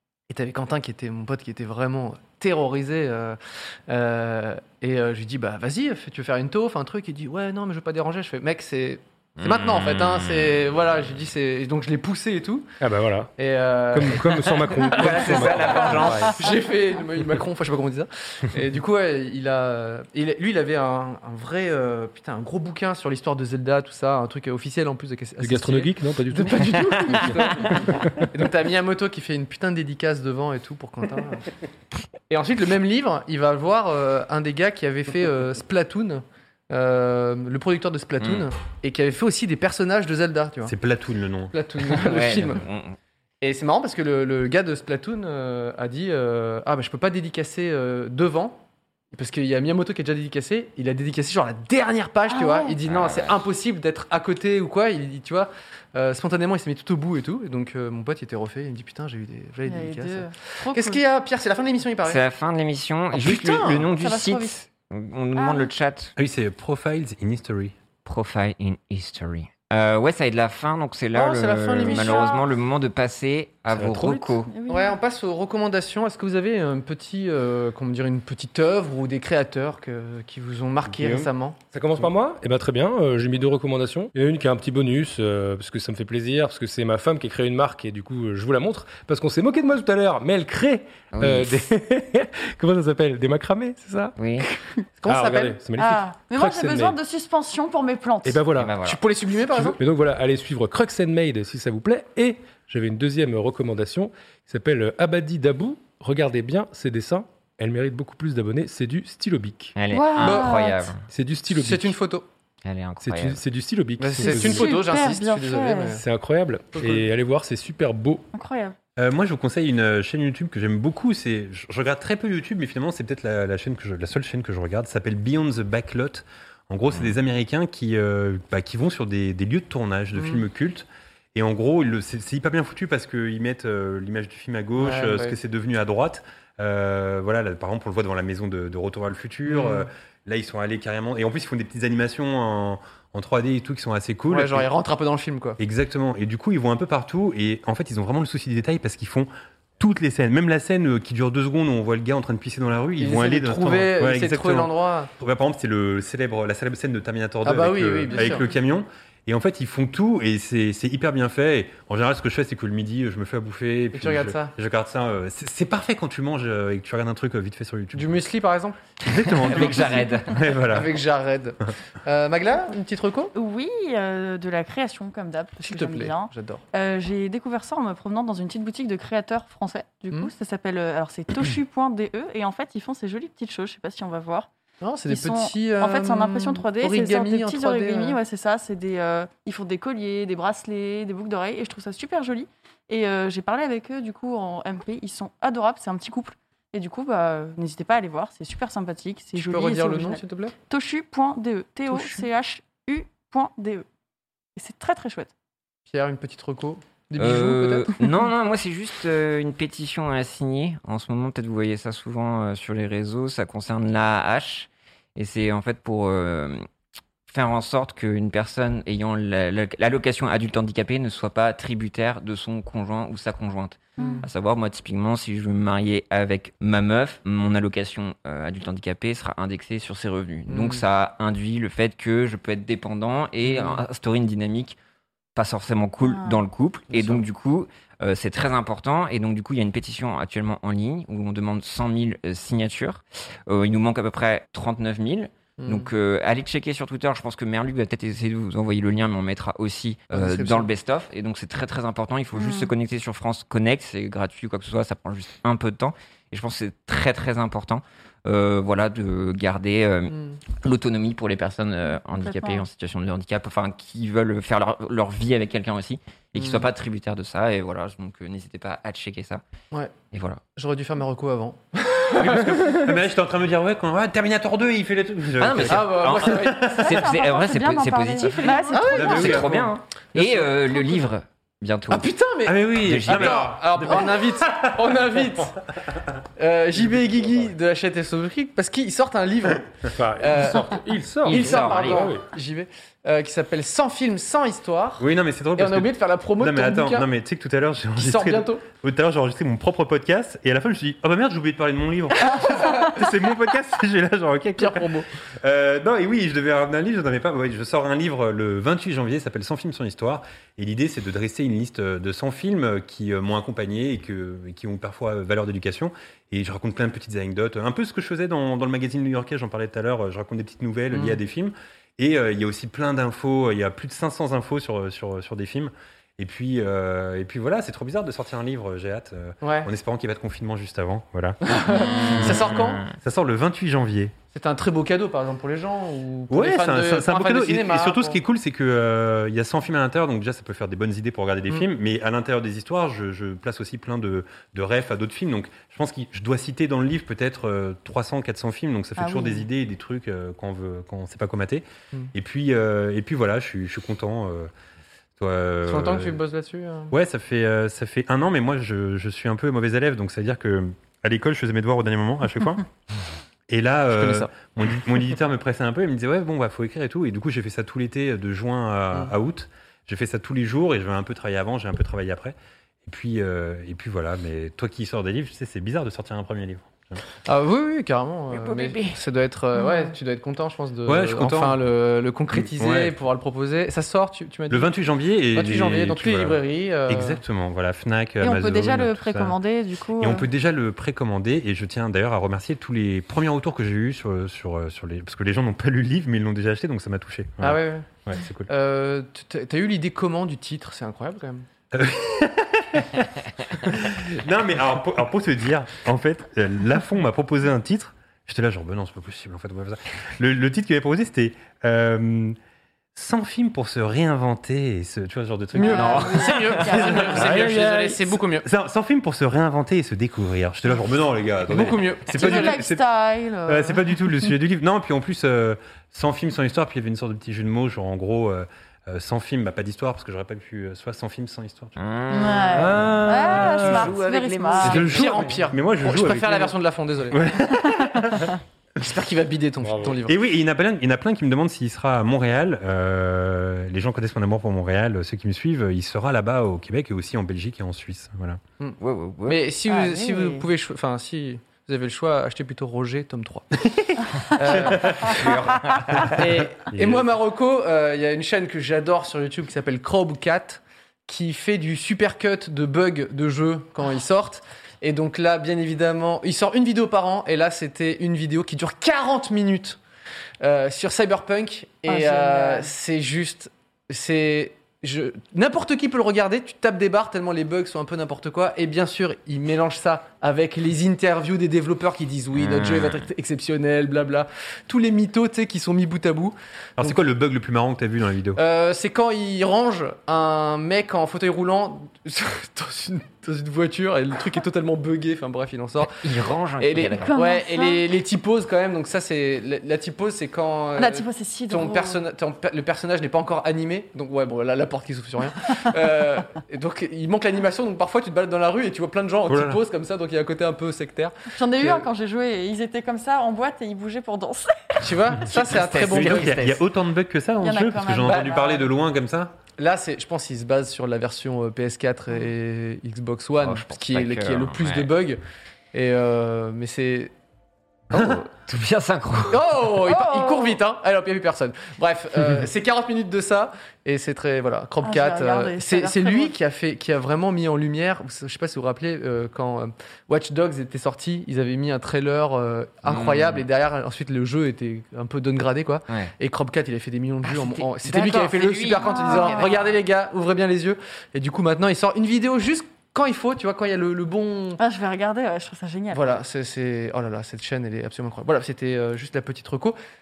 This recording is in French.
Et t'avais Quentin, qui était mon pote, qui était vraiment terrorisé. euh, euh, et euh, je lui dis, bah vas-y, fais- tu veux faire une taupe, un truc Il dit, ouais, non, mais je veux pas déranger. Je fais, mec, c'est. C'est maintenant en fait, hein, c'est voilà, je lui dis c'est et donc je l'ai poussé et tout Mmh. Ah bah voilà. et euh, Comme comme sans Macron. Voilà, c'est ça la vengeance. j'ai fait une- une Macron, enfin je sais pas comment on dit ça. Et du coup, ouais, il a, il a- lui, il avait un, un vrai, euh, putain, un gros bouquin sur l'histoire de Zelda, tout ça, un truc officiel en plus de Du gastronomique, non pas du De, tout. pas du tout. putain. et donc t'as Miyamoto qui fait une putain de dédicace devant et tout pour Quentin. Et ensuite, le même livre, il va voir euh, un des gars qui avait fait euh, Splatoon, euh, le producteur de Splatoon, et qui avait fait aussi des personnages de Zelda, tu vois. Hmm. C'est Platoon le nom. Splatoon, le Ouais, film. on- on- Et c'est marrant parce que le, le gars de Splatoon euh, a dit euh, Ah, bah je peux pas dédicacer euh, devant. Parce qu'il y a Miyamoto qui a déjà dédicacé, il a dédicacé genre la dernière page, tu Ah vois. ouais. Il dit non, Ah c'est ouais. impossible d'être à côté ou quoi. Il dit, tu vois, euh, spontanément, il s'est mis tout au bout et tout. Et donc, euh, mon pote, il était refait. Il me dit, putain, j'ai eu des vraies Il y a les dédicaces. deux. Trop Qu'est-ce cool. qu'il y a, Pierre C'est la fin de l'émission, il paraît. C'est la fin de l'émission. Oh, Juste putain, le, le nom ça du va trop site. vite. On on nous demande Ah. le chat. Ah oui, c'est Profiles in History. Profile in History. Euh, ouais, ça va être la fin, donc c'est là, Oh, le- c'est la fin de l'émission. malheureusement, le moment de passer à Ça va vos trop vite. recos. Eh oui. Ouais, on passe aux recommandations. Est-ce que vous avez un petit, euh, comment dire, une petite œuvre ou des créateurs que- qui vous ont marqué Guillaume. récemment Ça commence par moi Eh ben très bien, euh, j'ai mis deux recommandations. Il y en a une qui a un petit bonus, euh, parce que ça me fait plaisir, parce que c'est ma femme qui a créé une marque, et du coup, euh, je vous la montre, parce qu'on s'est moqué de moi tout à l'heure, mais elle crée Ah Oui. euh, des... Comment ça s'appelle Des macramés, c'est ça Oui. Comment Ah, ça s'appelle regardez, C'est magnifique. Ah, mais moi Crocs j'ai and besoin Maid. de suspension pour mes plantes. Et ben voilà. Et ben voilà. Tu- Pour les sublimer, par Tu veux- exemple Mais donc voilà, allez suivre Crux and Made si ça vous plaît. Et j'avais une deuxième recommandation qui s'appelle euh, Abadi Dabou. Regardez bien ses dessins. Elle mérite beaucoup plus d'abonnés. C'est du stylobic. Elle est What incroyable. C'est du stylobic. C'est une photo. Elle est C'est incroyable. une- c'est du stylobic. Bah, C'est- C'est une Super photo, j'insiste, je bien suis désolé. fait. mais- C'est incroyable. Trop cool. Et allez voir, c'est super beau. Incroyable. Euh, moi, je vous conseille une euh, chaîne YouTube que j'aime beaucoup. C'est, je, je regarde très peu YouTube, mais finalement, c'est peut-être la, la chaîne que je- la seule chaîne que je regarde. Ça s'appelle Beyond the Backlot. En gros, c'est Mmh. des Américains qui, euh, bah, qui vont sur des, des lieux de tournage de Mhm. films cultes. Et en gros, ils le- c'est, c'est hyper bien foutu parce qu'ils mettent euh, l'image du film à gauche, Ouais, euh, ce ouais. que c'est devenu à droite. Euh, voilà, là, par exemple, on le voit devant la maison de, de Retour à le futur. Mhm. Euh, là, ils sont allés carrément. Et en plus, ils font des petites animations en, en 3D et tout qui sont assez cool. Ouais, genre, Et- il rentre un peu dans le film, quoi. Exactement. Et du coup, ils vont un peu partout. Et en fait, ils ont vraiment le souci des détails parce qu'ils font toutes les scènes. Même la scène euh, qui dure deux secondes où on voit le gars en train de pisser dans la rue, ils, vont essaient aller de dans le trouver, temps. Ouais, ils essaient de trouver exactement. l'endroit. Ouais, par exemple, c'est le célèbre, la célèbre scène de Terminator 2 Ah bah avec, oui, le, oui, bien avec sûr. le camion. Et en fait, ils font tout et c'est c'est hyper bien fait. Et en général, ce que je fais, c'est que le midi, je me fais à bouffer. Et, puis tu regardes je- ça. Je regarde ça. euh, C'est c'est parfait quand tu manges euh, et que tu regardes un truc euh, vite fait sur YouTube. Du muesli, par exemple, Exactement. Avec Jared. Ouais, voilà. avec Jared. Euh, Magla, une petite reco Oui, euh, de la création comme d'hab. parce S'il que te j'aime plaît, bien. j'adore. Euh, j'ai découvert ça en me promenant dans une petite boutique de créateurs français. Du coup, Mhm. ça s'appelle. euh, Alors, c'est toshu.de. Et en fait, ils font ces jolies petites choses. Je sais pas si on va voir. Non, c'est Ils des sont- petits. En fait, c'est en euh, impression 3D. C'est des sortes origami de en petits 3D, origami. ouais. Ouais, c'est ça. C'est des. euh, ils font des colliers, des bracelets, des boucles d'oreilles. Et je trouve ça super joli. Et euh, j'ai parlé avec eux, du coup, en MP. Ils sont adorables. C'est un petit couple. Et du coup, bah, euh, n'hésitez pas à aller voir. C'est super sympathique. C'est Tu joli. peux et redire c'est le nom, original. s'il te plaît Toshu.de. T-O-C-H-U.de. E. Et c'est très, très chouette. Pierre, une petite reco. Des bijoux, Euh, peut-être non, non, moi c'est juste euh, une pétition à signer. En ce moment, peut-être vous voyez ça souvent euh, sur les réseaux. Ça concerne l'AAH. Et c'est en fait pour euh, faire en sorte qu'une personne ayant la- la- l'allocation adulte handicapé ne soit pas tributaire de son conjoint ou sa conjointe. Hmm. Mm. À savoir, moi, typiquement, si je veux me marier avec ma meuf, mon allocation euh, adulte handicapé sera indexée sur ses revenus. Donc, Mm. ça induit le fait que je peux être dépendant et Mm. instaurer une dynamique pas forcément cool Ah. dans le couple. Bien et sûr. donc, du coup, euh, c'est très important. Et donc, du coup, il y a une pétition actuellement en ligne où on demande 100 000 euh, signatures. Euh, il nous manque à peu près 39 000. Hmm. Donc euh, allez checker sur Twitter, je pense que Merluc va peut-être essayer de vous envoyer le lien, mais on mettra aussi Dans la euh, description. Hmm. dans le best-of. Et donc c'est très très important, il faut juste Mm. se connecter sur France Connect, c'est gratuit, quoi que ce soit, ça prend juste un peu de temps. Et je pense que c'est très très important euh, voilà, de garder euh, Hmm. l'autonomie pour les personnes euh, handicapées Complètement. en situation de handicap, enfin qui veulent faire leur, leur vie avec quelqu'un aussi, et qui ne Mm. soient pas tributaires de ça. Et voilà, donc euh, n'hésitez pas à checker ça. Ouais. Et voilà. J'aurais dû faire ma reco avant. Ah Mais là, j'étais en train de me dire, ouais, quand, ouais, Terminator 2, il fait les trucs. Je- Ah non, mais c'est- Ah, bah, en- moi, ça va être- c'est- Ouais, c'est- en vrai, c'est bien po- d'en c'est parler. positif. Bah, c'est trop Ah, mais bien. oui, C'est trop à fond. bien. hein. Bien Et sûr. euh, le livre, bientôt. Ah putain, mais. Ah, mais De oui. JB. Ah, mais alors, Alors, alors, on invite, on invite euh, JB et Guigui de la chaîne Testo Geek parce qu'ils sortent un livre Enfin, Euh, il sort. Il sort. Il, sort, sort, pardon, oui. j'y vais, euh, qui s'appelle 100 films, 100 histoires. Oui, non, mais c'est drôle. Et on parce a que- oublié de faire la promo Non de mais ton attends, bouquin non mais tu sais que tout à l'heure j'ai qui enregistré, sort bientôt. tout à l'heure j'ai enregistré mon propre podcast et à la fin je me suis dit oh bah merde j'ai oublié de parler de mon livre. c'est mon podcast, j'ai là genre ok. Pierre cool. promo. Euh, non et oui je devais ramener un livre, j'en avais pas. Ouais, je sors un livre le 28 janvier, ça s'appelle 100 films sans histoire et l'idée c'est de dresser une liste de 100 films qui euh, m'ont accompagné et, que, et qui ont parfois euh, valeur d'éducation et je raconte plein de petites anecdotes, un peu ce que je faisais dans, dans le magazine new-yorkais, j'en parlais tout à l'heure, je raconte des petites nouvelles Mm. liées à des films. Et euh, il y a aussi plein d'infos, il y a plus de 500 infos euh, sur, sur, sur des films. Et puis, euh, et puis voilà, c'est trop bizarre de sortir un livre, j'ai hâte, euh, Ouais. en espérant qu'il n'y ait pas de confinement juste avant. Voilà. Ça sort quand Ah. Ça sort le 28 janvier. C'est un très beau cadeau, par exemple, pour les gens ou pour Ouais, les c'est fans un, de- c'est un- c'est un pour beau un fan de cadeau. Et, cinéma, et surtout, ce pour- qui est cool, c'est qu'il il y a 100 films à l'intérieur, donc déjà, ça peut faire des bonnes idées pour regarder des Mm. films, mais à l'intérieur des histoires, je, je place aussi plein de, de refs à d'autres films. Donc, je pense que je dois citer dans le livre peut-être euh, 300, 400 films, donc ça fait Ah toujours oui. des idées et des trucs euh, quand on veut, quand on sait pas quoi mater. Mm. Et, puis, euh, et puis voilà, je suis, je suis content. euh, Ça toi, euh, fait longtemps que tu bosses là-dessus. hein Ouais, ça fait, euh, ça fait un an, mais moi, je, je suis un peu mauvais élève, donc c'est-à-dire que à l'école, je faisais mes devoirs au dernier moment, à chaque fois. Et là, Je connais euh, ça. mon, édi- mon éditeur me pressait un peu, il me disait ouais bon bah faut écrire et tout et du coup j'ai fait ça tout l'été euh, de juin Mm. à, à août. J'ai fait ça tous les jours et je vais un peu travailler avant, j'ai un peu travaillé après. Et puis euh, et puis voilà. Mais toi qui sors des livres, tu sais c'est bizarre de sortir un premier livre. Ah oui, oui, carrément. Oui, euh, beau mais bébé. Mm. Ça doit être, euh, ouais, tu dois être content, je pense, de Ouais, je suis content. enfin le, le concrétiser, Ouais. pouvoir le proposer. Ça sort, tu, tu m'as dit. Le 28 janvier et 28 janvier, dans toutes les voilà. librairies. euh, Exactement, voilà Fnac, Et Amazon. on peut déjà le tout ça. précommander, du coup. Et on euh, peut déjà le précommander. Et je tiens d'ailleurs à remercier tous les premiers retours que j'ai eus sur, sur, euh, sur les. Parce que les gens n'ont pas lu le livre, mais ils l'ont déjà acheté, donc ça m'a touché. Ah Voilà. ouais. ouais. Ouais, c'est cool. Euh, tu- t'as- T'as eu l'idée comment du titre C'est incroyable quand même. Non, mais alors pour, alors, pour te dire, en fait, euh, Lafon m'a proposé un titre. J'étais là, genre, ben non, c'est pas possible, en fait. on va faire ça. Le, le titre qu'il avait proposé, c'était euh, 100 films pour se réinventer. Et se, tu vois, ce genre de truc. Mieux. Non. Ah, C'est mieux. C'est mieux. C'est mieux. Je Aïe, aïe, suis désolé. aïe. C'est beaucoup mieux. 100 100 films pour se réinventer et se découvrir. J'étais là, genre, ben non, les gars, attendez. Beaucoup mieux. C'est c'est pas le du tout- c'est- lifestyle. euh. Ouais, c'est pas du tout le sujet du livre. Non, puis en plus, euh, 100 films, sans histoire, puis il y avait une sorte de petit jeu de mots, genre en gros, euh, euh, 100 films, bah, pas d'histoire, parce que j'aurais pas pu, euh, soit 100 films, sans histoire. tu vois. Mmh. Ah, smart, joues avec very les mots. smart. C'est Je de joue pire en avec- pire. Mais moi, je Bon, joue je avec préfère les la mots. version de Lafon, désolé. Ouais. J'espère qu'il va bider ton, Bravo. ton livre. Et oui, et il y en a plein, il y en a plein qui me demandent s'il sera à Montréal. Euh, les gens connaissent mon amour pour Montréal. euh, Ceux qui me suivent, il sera là-bas au Québec et aussi en Belgique et en Suisse. Voilà. Mm. Ouais, ouais, ouais. Mais si vous, Ah, si oui. vous pouvez, cho- enfin si vous avez le choix, achetez plutôt Roger tome 3. Euh, et, et moi Marocco, euh, il y a une chaîne que j'adore sur YouTube qui s'appelle Crowcat qui fait du super cut de bugs de jeux quand ils sortent. Et donc là, bien évidemment, il sort une vidéo par an. Et là, c'était une vidéo qui dure 40 minutes euh, sur Cyberpunk. Et Ah, euh, génial. c'est juste, c'est je- n'importe qui peut le regarder, tu tapes des barres tellement les bugs sont un peu n'importe quoi. Et bien sûr, ils mélangent ça avec les interviews des développeurs qui disent oui, notre jeu va être exceptionnel, blabla. Tous les mythos, tu sais, qui sont mis bout à bout. Alors, c'est quoi le bug le plus marrant que tu as vu dans la vidéo Euh, c'est quand ils rangent un mec en fauteuil roulant dans une, dans une voiture et le truc est totalement buggé. Enfin bref, il en sort. Il range un Et truc, les, ah, d'accord. Comment ouais, ça et les, les typoses quand même. Donc ça, c'est la, la typose, c'est quand. euh, Là, tu vois, c'est si ton drôle. personna- ton per- le personnage n'est pas encore animé, donc ouais, bon, là, la porte qui s'ouvre sur rien. Euh, et donc, il manque l'animation, donc parfois tu te balades dans la rue et tu vois plein de gens en Oh là là. typose comme ça, donc il y a un côté un peu sectaire. Euh, J'en ai eu que- Euh, un quand j'ai joué et ils étaient comme ça en boîte et ils bougeaient pour danser. Tu vois, ça c'est un très bon Mais donc, bug. il y, a- il y a autant de bugs que ça hein. dans Il y en le a jeu quand Parce que j'en ai même. entendu Bah, parler bah. de loin comme ça. Là, c'est, je pense qu'il se base sur la version euh, PS4 et Xbox One, Oh, je pense qui, pas est, le- que- qui est le plus de ouais. bugs. Et euh, mais c'est. Oh, Tout bien synchro. Oh, il, part- il Oh. court vite, hein! Alors, il n'y a plus personne. Bref, euh, c'est 40 minutes de ça, et c'est très. Voilà, Crop Ah, je vais Cat. regarder, ça a euh, c'est l'air c'est très lui drôle. qui a, fait, qui a vraiment mis en lumière, je ne sais pas si vous vous rappelez, euh, quand euh, Watch Dogs était sorti, ils avaient mis un trailer euh, incroyable, Mm. et derrière, ensuite, le jeu était un peu downgradé, quoi. Ouais. Et Crop Cat, il a fait des millions de Ah, vues. en- c'était- en- C'était lui qui d'accord, avait fait c'est le lui. super quand en Ah, disant ok, d'accord. Regardez les gars, ouvrez bien les yeux. Et du coup, maintenant, il sort une vidéo juste quand il faut, tu vois, quand il y a le, le bon. Ah, je vais regarder, ouais, je trouve ça génial. Voilà, c'est- c'est. Oh là là, cette chaîne, elle est absolument incroyable. Voilà, c'était euh, juste la petite reco.